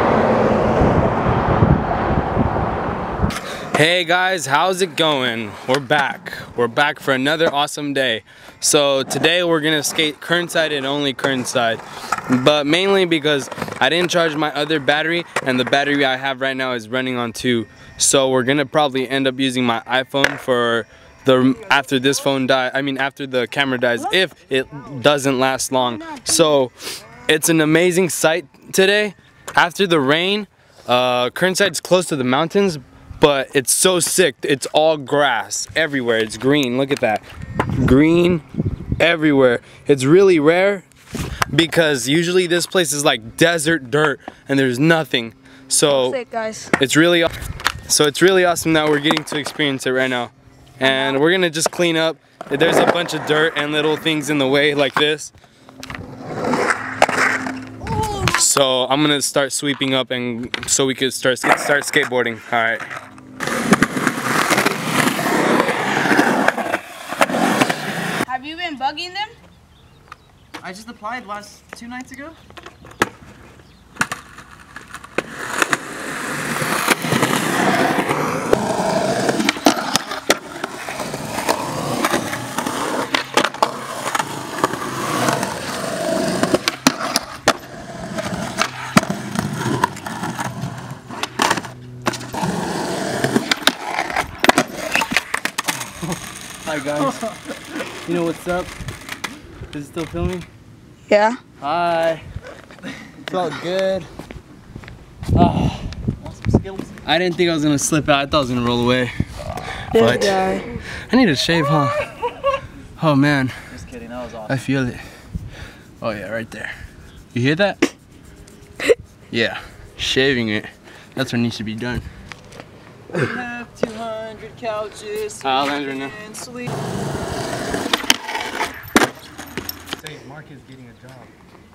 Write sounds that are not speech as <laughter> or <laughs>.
guys, how's it going? We're back. We're back for another awesome day. So today we're gonna skate Kernside and only Kernside. But mainly because I didn't charge my other battery and the battery I have right now is running on two. So we're gonna probably end up using my iPhone for the after this phone die I mean after the camera dies if it doesn't last long. So it's an amazing sight today. After the rain, uh, Kernside's close to the mountains, but it's so sick. It's all grass everywhere. It's green. Look at that. Green everywhere. It's really rare because usually this place is like desert dirt and there's nothing. So Sick, guys. it's really so it's really awesome that we're getting to experience it right now. And we're gonna just clean up. There's a bunch of dirt and little things in the way like this. So I'm gonna start sweeping up and so we could start start skateboarding. All right. Have you been bugging them? I just applied last two nights ago. Hi guys. <laughs> You know what's up? Is it still filming? Yeah. Hi. Felt good. Ah. Want some skills? I didn't think I was gonna slip out. I thought I was gonna roll away. This But- guy. I need a shave, huh? Oh man, Just kidding, that was awesome. I feel it. Oh yeah, right there. You hear that? <laughs> Yeah, shaving it. That's what needs to be done. We have 200 couches. I'll we land right now. Can sleep. Say, Mark is getting a job.